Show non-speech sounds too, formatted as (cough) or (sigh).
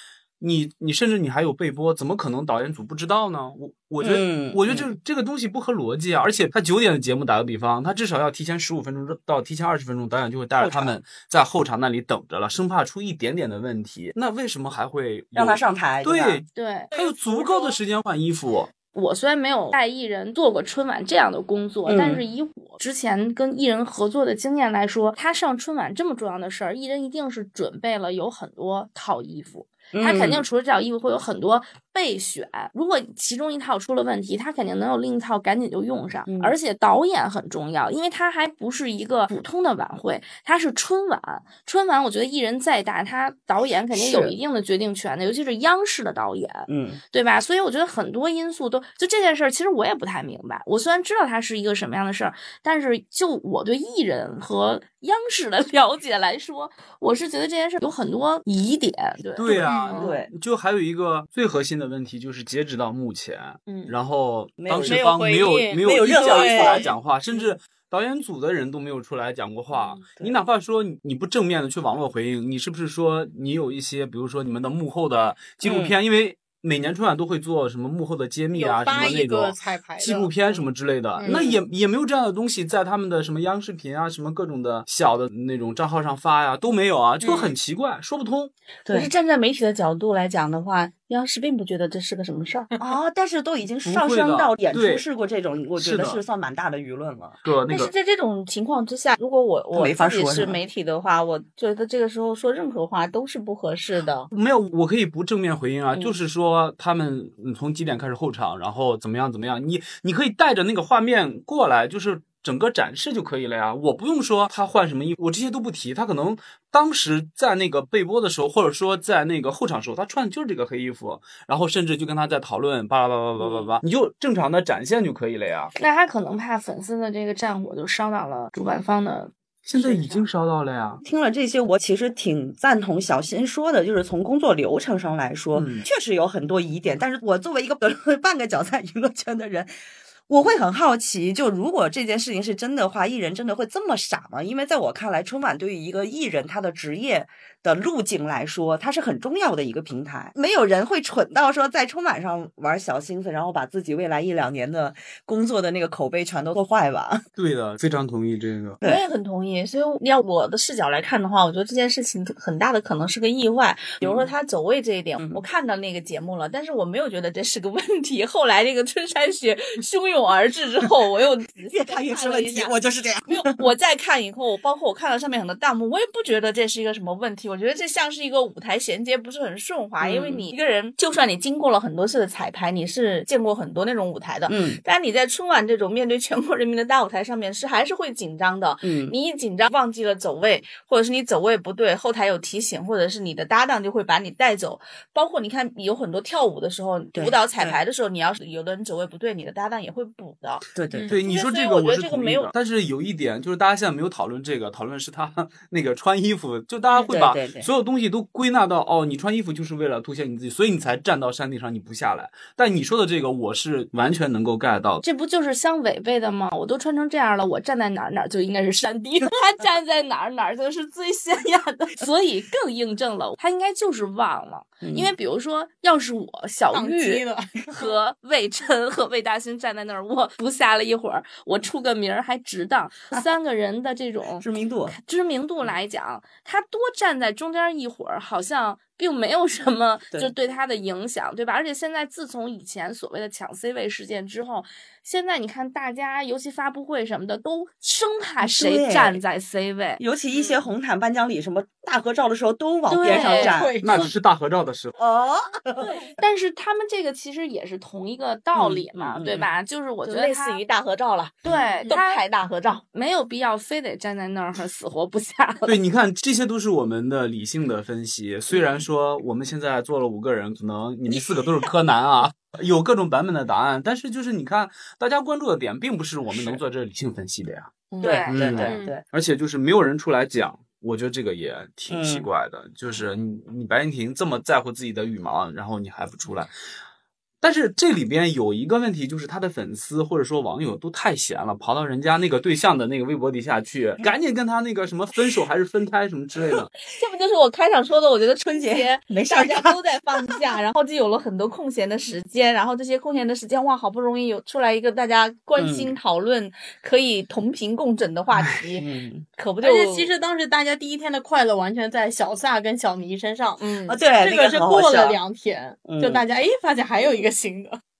你你甚至你还有备播，怎么可能导演组不知道呢？我我觉得、嗯我觉得这这个东西不合逻辑啊！而且他九点的节目，打个比方，他至少要提前十五分钟到提前二十分钟，导演就会带着他们在后场那里等着了，生怕出一点点的问题。那为什么还会有让他？上台，吧嗯对，对，他有足够的时间换衣服。我虽然没有带艺人做过春晚这样的工作，嗯但是以我之前跟艺人合作的经验来说，他上春晚这么重要的事儿，艺人一定是准备了有很多套衣服，他肯定嗯除了这套衣服会有很多备选。如果其中一套出了问题，他肯定能有另一套赶紧就用上。嗯而且导演很重要，因为他还不是一个普通的晚会，他是春晚。春晚我觉得艺人再大，他导演肯定有是一定的决定权的，尤其是央视的导演。嗯对吧？所以我觉得很多因素都就这件事儿，其实我也不太明白。我虽然知道它是一个什么样的事儿，但是就我对艺人和央视的 (laughs) 了解来说，我是觉得这件事儿有很多疑点。对，对啊，哦 (laughs) 嗯对，就还有一个最核心的问题，就是截止到目前，嗯，然后没有当事人方没有没有回应嗯没没有一任何家人人出来对讲话，甚至导演组的人都没有出来讲过嗯话。对你哪怕说你你不正面的去网络回应，你是不是说你有一些，比如说你们的幕后的纪录片，因为每年春晚都会做什么幕后的揭秘啊，嗯有什么发那一种个彩排的纪录片什么之类的，嗯那也也没有这样的东西在他们的什么央视频啊，什么各种的小的那种账号上发呀、都没有啊，嗯就很奇怪，说不通。可是对站在媒体的角度来讲的话，央视并不觉得这是个什么事儿。啊，但是都已经不上会升的到演对出事故这种，我觉是得的是算蛮大的舆论了。对，那但个是在这种情况之下，如果我我没法自己说是是吧媒体的话，我觉得这个时候说任何话都是不合适的。没有，我可以不正面回应啊，就是说他们嗯从几点开始后场，然后怎么样怎么样，你你可以带着那个画面过来，就是整个展示就可以了呀。我不用说他换什么衣服，我这些都不提。他可能当时在那个备播的时候，或者说在那个后场时候，他穿的就是这个黑衣服，然后甚至就跟他在讨论巴拉巴拉巴拉巴拉巴拉，你就正常的展现就可以了呀。 (laughs) 那他可能怕粉丝的这个战火就烧到了主办方的，现在已经烧到了呀。听了这些，我其实挺赞同小新说的，就是从工作流程上来说，嗯确实有很多疑点。但是我作为一个 (laughs) 半个脚在娱乐圈的人，我会很好奇，就如果这件事情是真的话，艺人真的会这么傻吗？因为在我看来，春晚对于一个艺人他的职业的路径来说，它是很重要的一个平台，没有人会蠢到说在春晚上玩小兴奋，然后把自己未来一两年的工作的那个口碑全都做坏吧。 (laughs) 对的，非常同意这个。对我也很同意，所以要我的视角来看的话，我觉得这件事情很大的可能是个意外。比如说他走位这一点，嗯我看到那个节目了，但是我没有觉得这是个问题。后来这个春山雪汹涌而至之后，我又嗯 (laughs) 越看越是问题，我就是这样。没有，我再看以后，包括我看了上面很多弹幕，我也不觉得这是一个什么问题。我觉得这像是一个舞台衔接不是很顺滑，因为嗯你一个人，就算你经过了很多次的彩排，你是见过很多那种舞台的，嗯但你在春晚这种面对全国人民的大舞台上面是还是会紧张的。嗯，你一紧张忘记了走位，或者是你走位不对，后台有提醒，或者是你的搭档就会把你带走。包括你看有很多跳舞的时候，对舞蹈彩排的时候，你要是有的人走位不对，你的搭档也会补的。对对对。对嗯你所说以所以这个，我觉得是这个同没意有的。但是有一点就是，大家现在没有讨论这个，讨论是他那个穿衣服，就大家会嗯对把对对所有东西都归纳到哦，你穿衣服就是为了凸显你自己，所以你才站到山顶上你不下来。但你说的这个，我是完全能够 get 到的。这不就是相违背的吗？我都穿成这样了，我站在哪儿哪儿就应该是山顶，他站在哪儿哪儿就是最显眼的， (laughs) 所以更印证了他应该就是忘了。因为比如说，要是我小宕机玉了和魏晨和魏大勋站在那儿，我不下了一会儿，我出个名儿还 (laughs) 值当，三个人的这种知名度嗯知名度来讲，他多站在中间一会儿，好像并没有什么对就对他的影响，对吧？而且现在自从以前所谓的抢 C 位事件之后，现在你看大家，尤其发布会什么的，都生怕谁对站在 C 位。尤其一些红毯颁奖礼什么大合照的时候，都往边上对站。会那只是大合照的时候，哦，但是他们这个其实也是同一个道理嗯嘛，嗯对嗯吧？就是我就觉得类似他于大合照了，对动他态大合照。没有必要非得站在那儿死活不 (laughs) 下了。对，你看这些都是我们的嗯 (laughs) 理性的分析。虽然说我们现在做了五个人，可能你们四个都是柯南啊，有各种版本的答案，但是就是你看，大家关注的点并不是我们能坐这儿理性分析的呀，对对对嗯对对，而且就是没有人出来讲。我觉得这个也挺奇怪的，就是你你白敬亭这么在乎自己的羽毛，然后你还不出来。但是这里边有一个问题，就是他的粉丝或者说网友都太闲了，跑到人家那个对象的那个微博底下去，赶紧跟他那个什么分手还是分开什么之类的。这不就是我开场说的？我觉得春 (laughs) 节没事大儿家都在放假，然后就有了很多空闲的时间，然后这些空闲的时间，哇，好不容易有出来一个大家嗯关心讨论、可以同频共枕的话题，嗯可不就？而且其实当时大家第一天的快乐完全在小萨跟小尼身上，呃嗯呃啊，，对，那这个是很好过了笑两天，嗯就大家哎发现还有一个新 (laughs) 的，